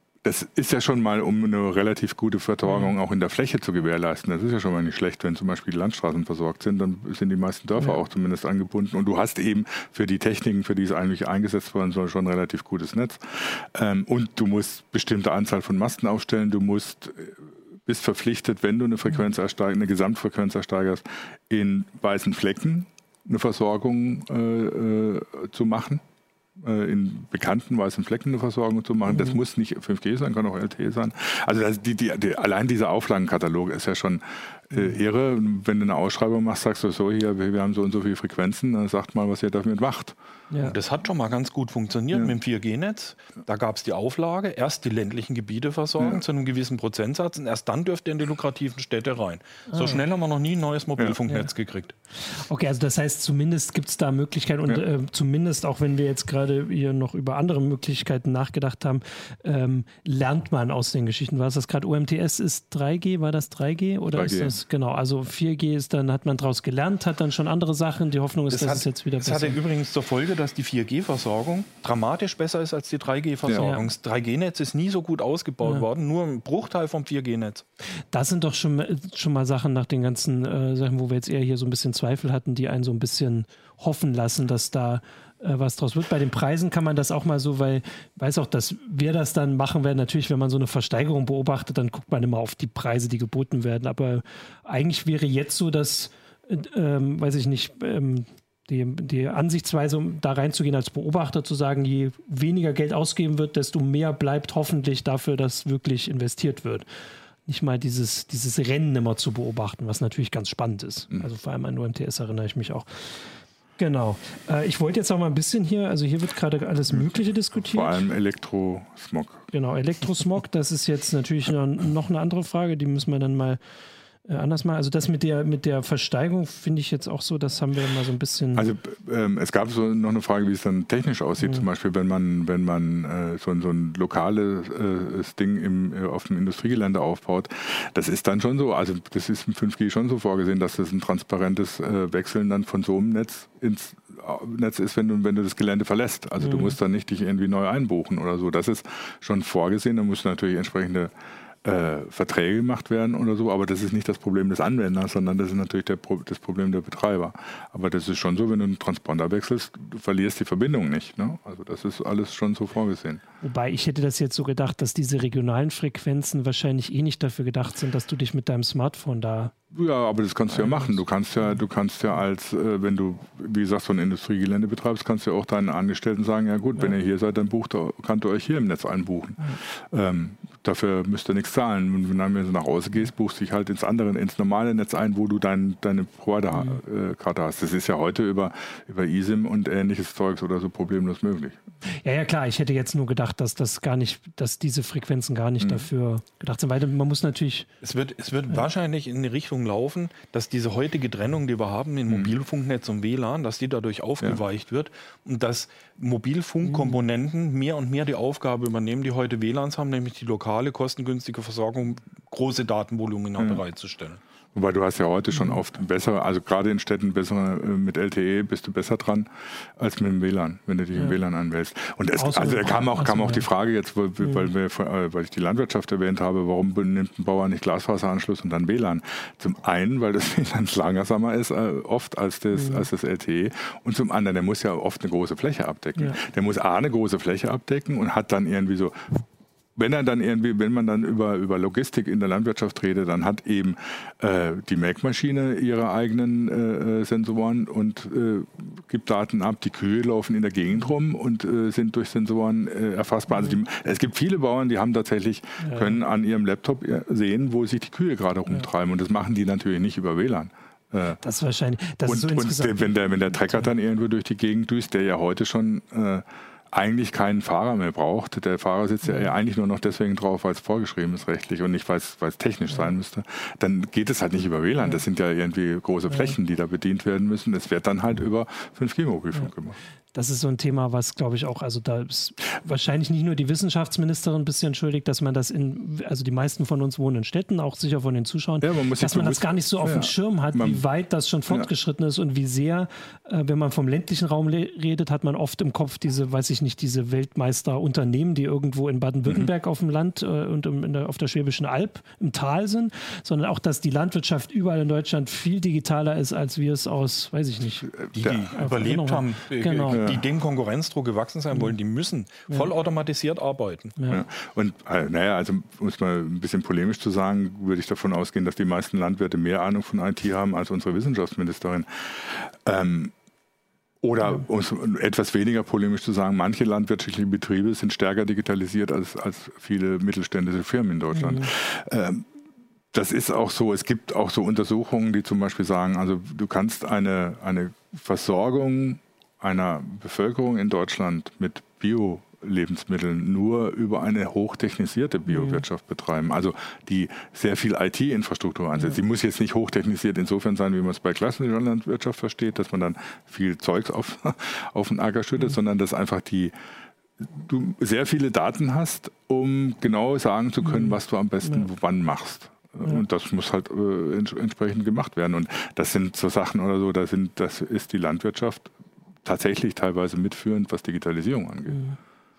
Das ist ja schon mal, um eine relativ gute Versorgung mhm. auch in der Fläche zu gewährleisten. Das ist ja schon mal nicht schlecht, wenn zum Beispiel die Landstraßen versorgt sind, dann sind die meisten Dörfer ja. auch zumindest angebunden. Und du hast eben für die Techniken, für die es eigentlich eingesetzt worden soll, schon ein relativ gutes Netz. Ähm, und du musst bestimmte Anzahl von Masten aufstellen. Du musst äh, bist verpflichtet, wenn du eine Frequenz ersteigerst, eine Gesamtfrequenz ersteigerst, in weißen Flecken eine Versorgung äh, äh, zu machen, äh, in bekannten weißen Flecken eine Versorgung zu machen. Mhm. Das muss nicht 5G sein, kann auch LTE sein. Also das, die, die, die, allein dieser Auflagenkatalog ist ja schon äh, irre. Wenn du eine Ausschreibung machst, sagst du so, hier, wir, wir haben so und so viele Frequenzen, dann sagt mal, was ihr damit macht. Ja. Das hat schon mal ganz gut funktioniert ja. mit dem 4G-Netz. Da gab es die Auflage, erst die ländlichen Gebiete versorgen ja. zu einem gewissen Prozentsatz und erst dann dürft ihr in die lukrativen Städte rein. Ah. So schnell haben wir noch nie ein neues Mobilfunknetz gekriegt. Okay, also das heißt, zumindest gibt es da Möglichkeiten und äh, zumindest auch wenn wir jetzt gerade hier noch über andere Möglichkeiten nachgedacht haben, ähm, lernt man aus den Geschichten. War das gerade UMTS ist 3G? War das 3G oder 3G. ist das genau? Also 4G ist dann, hat man daraus gelernt, hat dann schon andere Sachen. Die Hoffnung ist, das dass hat, es jetzt wieder besser. Das hatte übrigens zur Folge, dass die 4G-Versorgung dramatisch besser ist als die 3G-Versorgung. Ja. Das 3G-Netz ist nie so gut ausgebaut ja. worden, nur ein Bruchteil vom 4G-Netz. Das sind doch schon, schon mal Sachen nach den ganzen äh, Sachen, wo wir jetzt eher hier so ein bisschen Zweifel hatten, die einen so ein bisschen hoffen lassen, dass da äh, was draus wird. Bei den Preisen kann man das auch mal so, weil weiß auch, dass wir das dann machen werden. Natürlich, wenn man so eine Versteigerung beobachtet, dann guckt man immer auf die Preise, die geboten werden. Aber eigentlich wäre jetzt so, dass, äh, ähm, weiß ich nicht, ähm, die, die Ansichtsweise, um da reinzugehen als Beobachter, zu sagen, je weniger Geld ausgeben wird, desto mehr bleibt hoffentlich dafür, dass wirklich investiert wird. Nicht mal dieses, dieses Rennen immer zu beobachten, was natürlich ganz spannend ist. Mhm. Also vor allem an UMTS erinnere ich mich auch. Genau. Äh, ich wollte jetzt auch mal ein bisschen hier, also hier wird gerade alles Mögliche diskutiert. Vor allem Elektrosmog. Genau, Elektrosmog, das ist jetzt natürlich noch eine andere Frage, die müssen wir dann mal äh, anders mal. Also das mit der mit der Versteigerung finde ich jetzt auch so, das haben wir mal so ein bisschen. Also ähm, es gab so noch eine Frage, wie es dann technisch aussieht. Mhm. Zum Beispiel, wenn man wenn man äh, so, so, ein lokales äh, Ding im, äh, auf dem Industriegelände aufbaut, das ist dann schon so. Also das ist im 5G schon so vorgesehen, dass das ein transparentes äh, Wechseln dann von so einem Netz ins Netz ist, wenn du, wenn du das Gelände verlässt. Also mhm. du musst dann nicht dich irgendwie neu einbuchen oder so. Das ist schon vorgesehen. Da musst du natürlich entsprechende äh, Verträge gemacht werden oder so, aber das ist nicht das Problem des Anwenders, sondern das ist natürlich der, das Problem der Betreiber. Aber das ist schon so, wenn du einen Transponder wechselst, du verlierst die Verbindung nicht. Ne? Also das ist alles schon so vorgesehen. Wobei ich hätte das jetzt so gedacht, dass diese regionalen Frequenzen wahrscheinlich eh nicht dafür gedacht sind, dass du dich mit deinem Smartphone da ja, aber das kannst du ja machen. Du kannst ja, du kannst ja als, äh, wenn du, wie gesagt, so ein Industriegelände betreibst, kannst du ja auch deinen Angestellten sagen, ja gut, ja. wenn ihr hier seid, dann bucht, könnt ihr euch hier im Netz einbuchen. Ja. Ähm, dafür müsst ihr nichts zahlen. Und wenn du nach Hause gehst, buchst du dich halt ins andere, ins normale Netz ein, wo du dein, deine Provider-Karte mhm. hast. Das ist ja heute über, über eSIM und ähnliches Zeugs oder so problemlos möglich. Ja, ja, klar. Ich hätte jetzt nur gedacht, dass das gar nicht, dass diese Frequenzen gar nicht mhm. dafür gedacht sind, weil man muss natürlich. Es wird, es wird ja. wahrscheinlich in die Richtung Entwicklung laufen, dass diese heutige Trennung, die wir haben in mhm. Mobilfunknetz und WLAN, dass die dadurch aufgeweicht ja. wird und dass Mobilfunkkomponenten mehr und mehr die Aufgabe übernehmen, die heute WLANs haben, nämlich die lokale, kostengünstige Versorgung, große Datenvolumina ja. bereitzustellen. Wobei du hast ja heute schon oft bessere, also gerade in Städten bessere, äh, mit LTE bist du besser dran als mit dem WLAN, wenn du dich ja. im WLAN anwählst. Und es, also da kam auch, kam auch die Frage jetzt, weil, weil, wir, äh, weil ich die Landwirtschaft erwähnt habe, warum nimmt ein Bauer nicht Glasfaseranschluss und dann WLAN? Zum einen, weil das WLAN langsamer ist äh, oft als das, mhm. als das LTE und zum anderen, der muss ja oft eine große Fläche abdecken. Ja. Der muss A, eine große Fläche abdecken und hat dann irgendwie so wenn er dann irgendwie, wenn man dann über, über Logistik in der Landwirtschaft redet, dann hat eben äh, die Melkmaschine ihre eigenen äh, äh, Sensoren und äh, gibt Daten ab. Die Kühe laufen in der Gegend rum und äh, sind durch Sensoren äh, erfassbar. Also die, es gibt viele Bauern, die haben tatsächlich, ja. können an ihrem Laptop sehen, wo sich die Kühe gerade rumtreiben. Ja. Und das machen die natürlich nicht über WLAN. Das ist wahrscheinlich. Das und, ist so und wenn der, wenn der Trecker dann irgendwo durch die Gegend düst, der ja heute schon eigentlich keinen Fahrer mehr braucht. Der Fahrer sitzt ja eigentlich nur noch deswegen drauf, weil es vorgeschrieben ist rechtlich und nicht, weil es technisch sein müsste. Dann geht es halt nicht über WLAN. Das sind ja irgendwie große Flächen, die da bedient werden müssen. Es wird dann halt über 5G-Mobilfunk gemacht das ist so ein Thema, was, glaube ich, auch, also da ist wahrscheinlich nicht nur die Wissenschaftsministerin ein bisschen schuldig, dass man das in, also die meisten von uns wohnen in Städten, auch sicher von den Zuschauern, ja, man dass man das gar nicht so auf ja, dem Schirm hat, wie weit das schon fortgeschritten ja. ist und wie sehr, äh, wenn man vom ländlichen Raum redet, hat man oft im Kopf diese, weiß ich nicht, diese Weltmeisterunternehmen, die irgendwo in Baden-Württemberg mhm. auf dem Land äh, und im, der, auf der Schwäbischen Alb im Tal sind, sondern auch, dass die Landwirtschaft überall in Deutschland viel digitaler ist, als wir es aus, weiß ich nicht, die, die überlebt haben. Genau die dem Konkurrenzdruck gewachsen sein wollen, die müssen vollautomatisiert arbeiten. Ja. Und äh, naja, also um es mal ein bisschen polemisch zu sagen, würde ich davon ausgehen, dass die meisten Landwirte mehr Ahnung von IT haben als unsere Wissenschaftsministerin. Ähm, oder um es etwas weniger polemisch zu sagen, manche landwirtschaftliche Betriebe sind stärker digitalisiert als, als viele mittelständische Firmen in Deutschland. Ähm, das ist auch so. Es gibt auch so Untersuchungen, die zum Beispiel sagen, also du kannst eine, eine Versorgung einer Bevölkerung in Deutschland mit Bio-Lebensmitteln nur über eine hochtechnisierte Biowirtschaft betreiben, also die sehr viel IT-Infrastruktur ansetzt. Ja. Die muss jetzt nicht hochtechnisiert insofern sein, wie man es bei klassischer Landwirtschaft versteht, dass man dann viel Zeugs auf, auf den Acker schüttet, mhm. sondern dass einfach die du sehr viele Daten hast, um genau sagen zu können, mhm. was du am besten ja. wann machst. Ja. Und das muss halt äh, entsprechend gemacht werden. Und das sind so Sachen oder so, da sind, das ist die Landwirtschaft tatsächlich teilweise mitführend, was Digitalisierung angeht. Mhm.